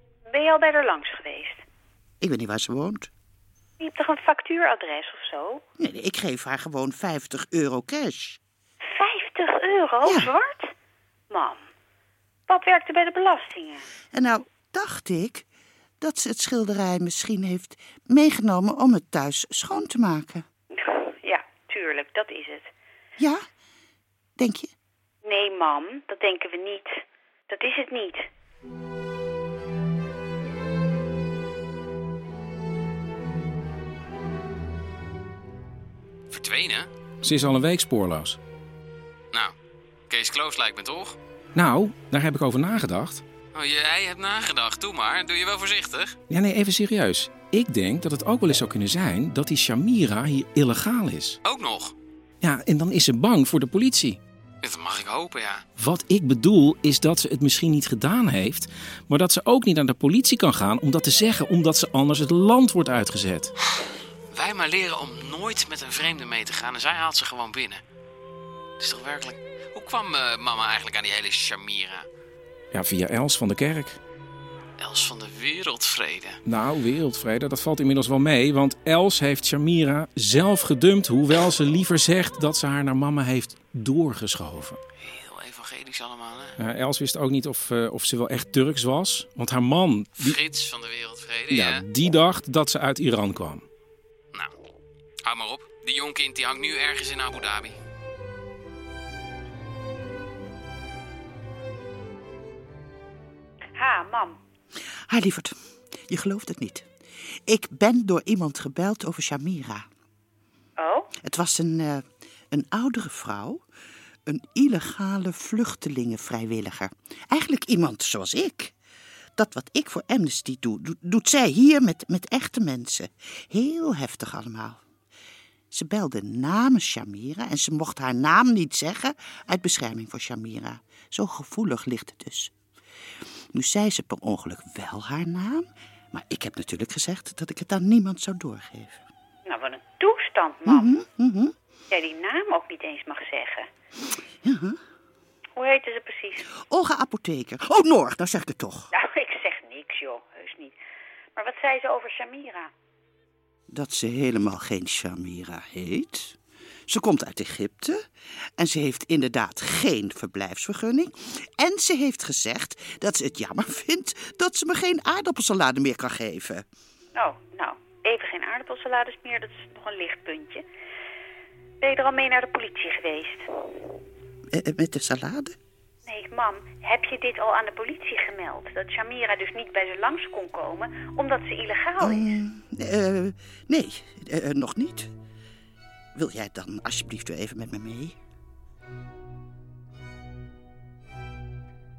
Ben je al bij haar langs geweest? Ik weet niet waar ze woont. Je hebt toch een factuuradres of zo? Nee, nee, ik geef haar gewoon 50 euro cash. 50 euro, Ja. zwart? Mam, pap werkte bij de belastingen. En nou dacht ik dat ze het schilderij misschien heeft meegenomen om het thuis schoon te maken. Ja, tuurlijk, dat is het. Ja? Denk je? Nee, mam, dat denken we niet. Dat is het niet. Verdwenen? Ze is al een week spoorloos. Nou, Kees Kloos lijkt me toch? Nou, daar heb ik over nagedacht. Oh, jij hebt nagedacht. Doe maar. Doe je wel voorzichtig. Ja, nee, even serieus. Ik denk dat het ook wel eens zou kunnen zijn dat die Shamira hier illegaal is. Ook nog. Ja, en dan is ze bang voor de politie. Dat mag ik hopen, ja. Wat ik bedoel is dat ze het misschien niet gedaan heeft, maar dat ze ook niet aan de politie kan gaan om dat te zeggen, omdat ze anders het land wordt uitgezet. Wij maar leren om nooit met een vreemde mee te gaan en zij haalt ze gewoon binnen. Het is toch werkelijk... Hoe kwam eh, mama eigenlijk aan die hele Shamira? Ja, via Els van de Kerk. Els van de wereldvrede. Nou, wereldvrede, dat valt inmiddels wel mee, want Els heeft Shamira zelf gedumpt, hoewel ze liever zegt dat ze haar naar mama heeft doorgeschoven. Heel evangelisch allemaal, hè? Eh, Els wist ook niet of, eh, of ze wel echt Turks was, want haar man, die, Frits van de wereldvrede, ja. ja, die dacht dat ze uit Iran kwam. Nou, hou maar op. Die jongkind die hangt nu ergens in Abu Dhabi. Ha, mam. Haar lieverd, je gelooft het niet. Ik ben door iemand gebeld over Shamira. Oh? Het was een, eh, een oudere vrouw, een illegale vluchtelingenvrijwilliger. Eigenlijk iemand zoals ik. Dat wat ik voor Amnesty doe, doet- doet zij hier met, met echte mensen. Heel heftig allemaal. Ze belde namens Shamira en ze mocht haar naam niet zeggen uit bescherming voor Shamira. Zo gevoelig ligt het dus. Nu zei ze per ongeluk wel haar naam, maar ik heb natuurlijk gezegd dat ik het aan niemand zou doorgeven. Nou, wat een toestand, mam. Mhm. Jij die naam ook niet eens mag zeggen. Hoe heette ze precies? Olga Apotheker. Oh, Noor, daar zeg ik het toch. Nou, ik zeg niks, joh. Heus niet. Maar wat zei ze over Shamira? Dat ze helemaal geen Shamira heet. Ze komt uit Egypte en ze heeft inderdaad geen verblijfsvergunning. En ze heeft gezegd dat ze het jammer vindt dat ze me geen aardappelsalade meer kan geven. Oh, nou, even geen aardappelsalades meer. Dat is nog een lichtpuntje. Ben je er al mee naar de politie geweest? Eh, eh, met de salade? Nee, mam, heb je dit al aan de politie gemeld? Dat Shamira dus niet bij ze langs kon komen, omdat ze illegaal is. Eh, nee, eh, eh, nog niet. Wil jij dan alsjeblieft weer even met me mee?